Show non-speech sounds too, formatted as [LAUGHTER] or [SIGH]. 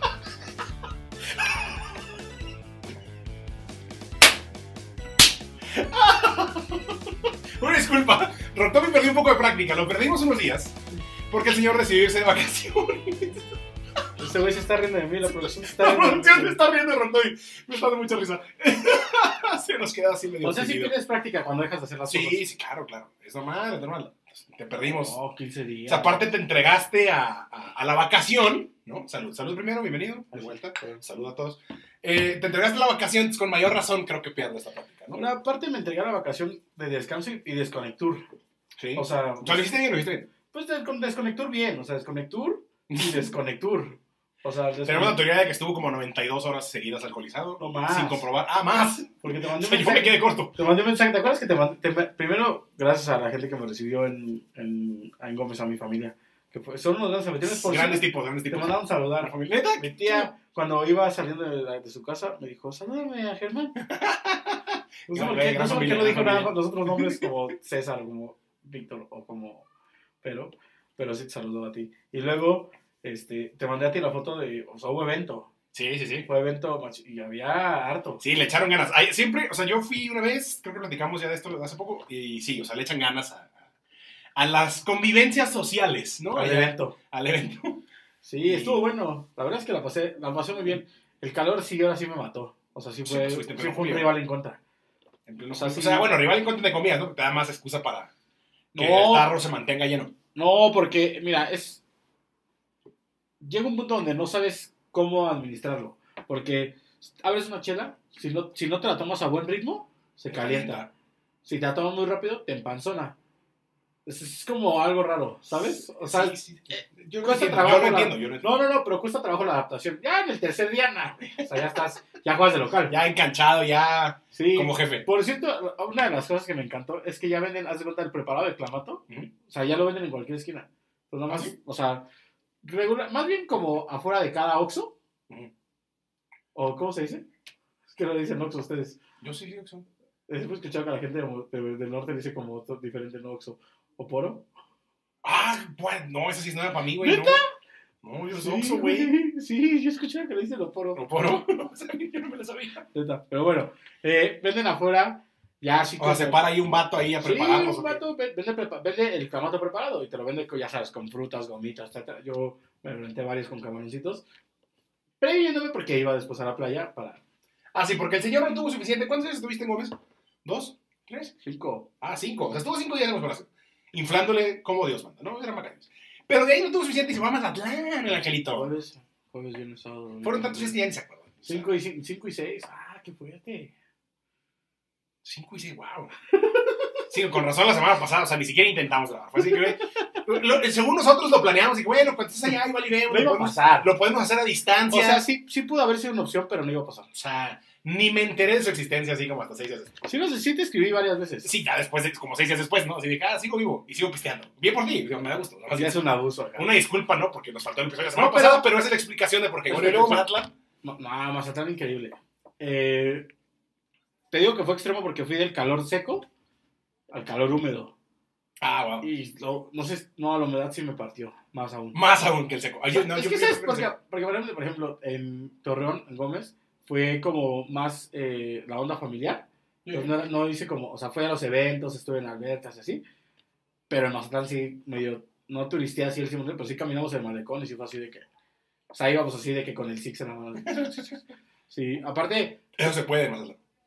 Una disculpa, Rotomi perdió un poco de práctica, lo perdimos unos días porque el señor decidió irse de vacaciones. Este güey se está riendo de mí, la producción se está La [LAUGHS] riendo producción se de mí. está riendo de Rotomi, me está dando mucha risa. [LAUGHS] Se nos queda así medio O sea, si ofendido. tienes práctica cuando dejas de hacer las Sí, cosas. sí, claro, claro. Es normal, es normal. Te perdimos. No, 15 O Oh, días. sea, aparte te entregaste a, a- a la vacación, ¿no? Salud, salud primero, bienvenido, de Así vuelta. es. Salud a todos. Eh, te entregaste a la vacación, entonces, con mayor razón creo que pierdo esta práctica, ¿no? Una aparte me entregué a la vacación de descanso y y desconectur. Sí. O sea, O sea, lo hiciste bien, lo hiciste bien. pues descon- desconectur bien. O sea, desconectur [LAUGHS] y desconectur. O sea, desconectur. Tenemos la teoría de que estuvo como 92 horas seguidas alcoholizado. No más. Sin comprobar. Ah, más. Porque te O mandé un sea, [LAUGHS] yo me mensaje. quedé corto. Te mandé un mensaje, ¿te acuerdas que te mandé? te ma- primero, gracias a la gente que me recibió en, en, en Gómez, a mi familia. Que fue- son unos grandes anfitriones por Grandes sí. tipos, grandes Te tipos. mandaron La saludar. familia. Neta, Mi tía, cuando iba saliendo de, la- de su casa, me dijo, salúdame [LAUGHS] a Germán. No sé Gran- por qué, no, gran sé por qué familia, no dijo gran nada familia. con los otros nombres [LAUGHS] como César, como Víctor o como... Pero, pero sí te saludó a ti. Y luego, este, te mandé a ti la foto de... O sea, hubo evento. Sí, sí, sí. Fue evento machi- y había harto. Sí, le echaron ganas. Ay, siempre, o sea, yo fui una vez, creo que platicamos ya de esto hace poco, y sí, o sea, le echan ganas a, a las convivencias sociales, ¿no? Había Allá, evento. al evento. Sí, estuvo bueno. La verdad es que la pasé, la pasé muy bien. El calor sí, ahora sí me mató. O sea, sí Sí, fue, pues, fuiste en sí pleno fue un frío. rival en contra. En pleno O sea, juego. sí. o sea, bueno, rival en contra de comillas, ¿no? Te da más excusa para que el No, tarro se mantenga lleno. no, porque, mira, es. Llega un punto donde no sabes cómo administrarlo. Porque abres una chela, si no, si no te la tomas a buen ritmo, se calienta. Si te la tomas muy rápido, te empanzona. Es, es como algo raro, ¿sabes? O sea, Sí, sí. Yo, no Eh, cuesta entiendo, trabajo yo no la- entiendo, yo no entiendo. no, no, no, pero cuesta trabajo la adaptación. Ya en el tercer día, na, güey. O sea, ya estás, ya juegas de local. Ya enganchado, ya sí. como jefe. Por cierto, una de las cosas que me encantó es que ya venden, haz de cuenta, el preparado de clamato. Ujú. O sea, ya lo venden en cualquier esquina. Pues nada ¿Ah, más, sí? o sea, regular, más bien como afuera de cada Oxxo. Ujú. ¿O cómo se dice? Es que lo dicen Oxxo ustedes. Yo sí, digo que son- Siempre he escuchado que la gente de Mo- de- del norte dice como otro diferente no Oxxo. ¿O Poro? Ah, bueno, no, eso sí no era para mí, güey. No. ¿Neta? no, yo soy Sí, Pues Oxxo, güey. [LAUGHS] Oh. Sí, yo he escuchado que le dicen Oporo. No, poro. No, [LAUGHS] sabía, yo no me lo sabía. Neta. Pero bueno, eh, venden afuera, ya así O sea, se para ahí un vato ahí a Sí, prepararlos. ¿o un qué? vato ve- vende, prepa- vende el clamato preparado y te lo vende, ya sabes, con frutas, gomitas, etc. Yo me renté varios con camaroncitos, previéndome porque iba después a la playa para Ah, sí, porque el señor no tuvo suficiente. ¿Cuántos días estuviste en Gómez? ¿Dos? ¿Tres? cinco. Ah, cinco. O sea, estuvo cinco días en los brazos. Inflándole como Dios manda, ¿no? Eran bacanes. Pero de ahí no tuvo suficiente y se va a Mazatlán, el angelito. Jueves, jueves, viernes, sábado. domingo, Fueron tantos días que lunes. ya ni se acuerdan. O sea, Cinco y, cin- cinco y seis. Ah, qué fuerte. Cinco y seis, wow. Sí, con razón la semana pasada, o sea, ni siquiera intentamos grabar. Fue así que, güey, lo- según nosotros lo planeamos, y bueno, cuando estés allá, igual y vemos, No lo iba a podemos, pasar. lo podemos hacer a distancia. O sea, sí, sí pudo haber sido una opción, pero no iba a pasar. ni me enteré de su existencia así como hasta seis días después. Sí, no sé, sí te escribí varias veces. Sí, ya después, de- como seis días después, ¿no? Así de, ah, sigo vivo y sigo pisteando. Bien por ti, digo, me da gusto. Nada más Ya es un abuso. acá. Una disculpa, ¿no? Porque nos faltó el episodio de la semana No, pero- pasada, pero esa es la explicación de por qué. Bueno, y luego Mazatlán. No, no, Mazatlán increíble. Eh, te digo que fue extremo porque fui del calor seco al calor húmedo. Ah, wow. Y lo- no sé, no, la humedad sí me partió, más aún. Más aún que el seco. Ay, yo- no, es yo que fui- sabes, yo fui porque, el seco. porque, por ejemplo, por ejemplo, en Torreón, en Gómez, fue como más eh, la onda familiar. Mm. Entonces, no, era- no hice como, o sea, fui a los eventos, estuve en albertas y así. Pero en Mazatlán sí, medio, no turisteé así el segundo, pero sí caminamos en malecones y fue así de que, o sea, íbamos así de que con el six en la mano. Sí, aparte, Eso se puede, en Mazatlán.